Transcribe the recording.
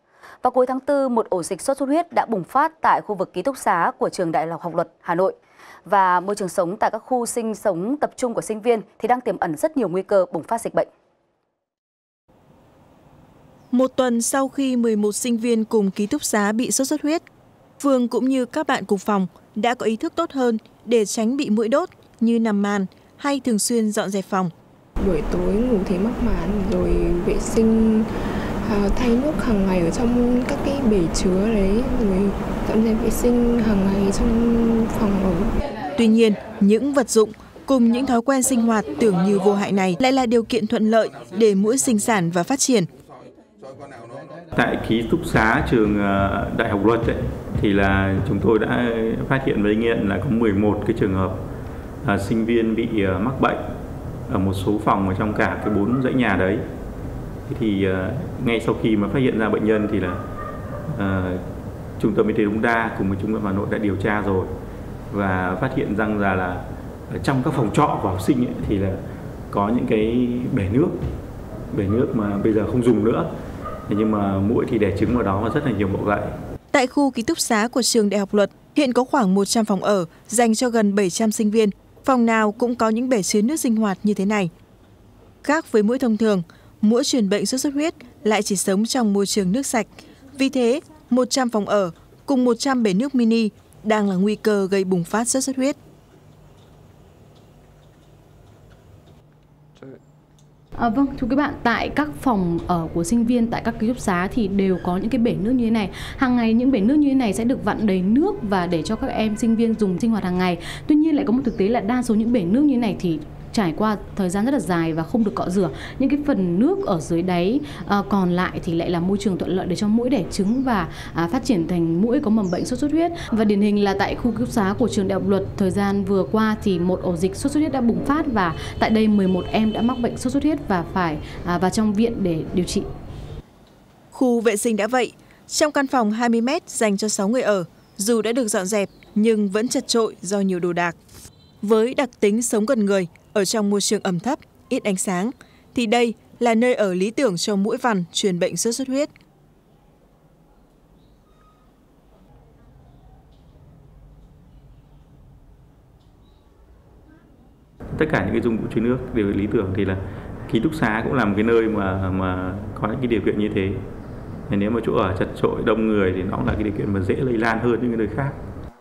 Vào cuối tháng 4, một ổ dịch sốt xuất huyết đã bùng phát tại khu vực ký túc xá của trường Đại học Học luật Hà Nội. Và môi trường sống tại các khu sinh sống tập trung của sinh viên thì đang tiềm ẩn rất nhiều nguy cơ bùng phát dịch bệnh. Một tuần sau khi 11 sinh viên cùng ký túc xá bị sốt xuất huyết, Phương cũng như các bạn cùng phòng đã có ý thức tốt hơn để tránh bị mũi đốt như nằm màn hay thường xuyên dọn dẹp phòng. Buổi tối ngủ thấy mắc màn rồi vệ sinh à, thay nước hàng ngày ở trong các cái bể chứa đấy rồi dọn dẹp vệ sinh hàng ngày trong phòng ở. Tuy nhiên, những vật dụng cùng những thói quen sinh hoạt tưởng như vô hại này lại là điều kiện thuận lợi để mũi sinh sản và phát triển. Tại ký túc xá trường ờ, Đại học Luật ấy, thì là chúng tôi đã phát hiện với nghiện là có 11 cái trường hợp à, sinh viên bị à, mắc bệnh ở một số phòng ở trong cả cái bốn dãy nhà đấy. Thì à, ngay sau khi mà phát hiện ra bệnh nhân thì là à, trung tâm y tế Đống Đa cùng với trung tâm Hà Nội đã điều tra rồi và phát hiện rằng là là trong các phòng trọ của học sinh ấy, thì là có những cái bể nước bể nước mà bây giờ không dùng nữa nhưng mà mũi thì đẻ trứng vào đó và rất là nhiều bộ gậy Tại khu ký túc xá của trường Đại học Luật, hiện có khoảng 100 phòng ở dành cho gần 700 sinh viên. Phòng nào cũng có những bể chứa nước sinh hoạt như thế này. Khác với mũi thông thường, mũi truyền bệnh sốt xuất huyết lại chỉ sống trong môi trường nước sạch. Vì thế, 100 phòng ở cùng 100 bể nước mini đang là nguy cơ gây bùng phát sốt xuất huyết. À, vâng, thưa các bạn, tại các phòng ở của sinh viên tại các ký túc xá thì đều có những cái bể nước như thế này. Hàng ngày những bể nước như thế này sẽ được vặn đầy nước và để cho các em sinh viên dùng sinh hoạt hàng ngày. Tuy nhiên lại có một thực tế là đa số những bể nước như thế này thì trải qua thời gian rất là dài và không được cọ rửa những cái phần nước ở dưới đáy à, còn lại thì lại là môi trường thuận lợi để cho mũi đẻ trứng và à, phát triển thành mũi có mầm bệnh sốt xuất huyết và điển hình là tại khu ký xá của trường đại học luật thời gian vừa qua thì một ổ dịch sốt xuất huyết đã bùng phát và tại đây 11 em đã mắc bệnh sốt xuất huyết và phải à, vào trong viện để điều trị. Khu vệ sinh đã vậy, trong căn phòng 20 mét dành cho 6 người ở, dù đã được dọn dẹp nhưng vẫn chật trội do nhiều đồ đạc. Với đặc tính sống gần người, ở trong môi trường ẩm thấp, ít ánh sáng, thì đây là nơi ở lý tưởng cho mũi vằn truyền bệnh sốt xuất huyết. Tất cả những cái dụng cụ chứa nước đều lý tưởng thì là ký túc xá cũng là một cái nơi mà mà có những cái điều kiện như thế. Nếu mà chỗ ở chật trội đông người thì nó là cái điều kiện mà dễ lây lan hơn những cái nơi khác.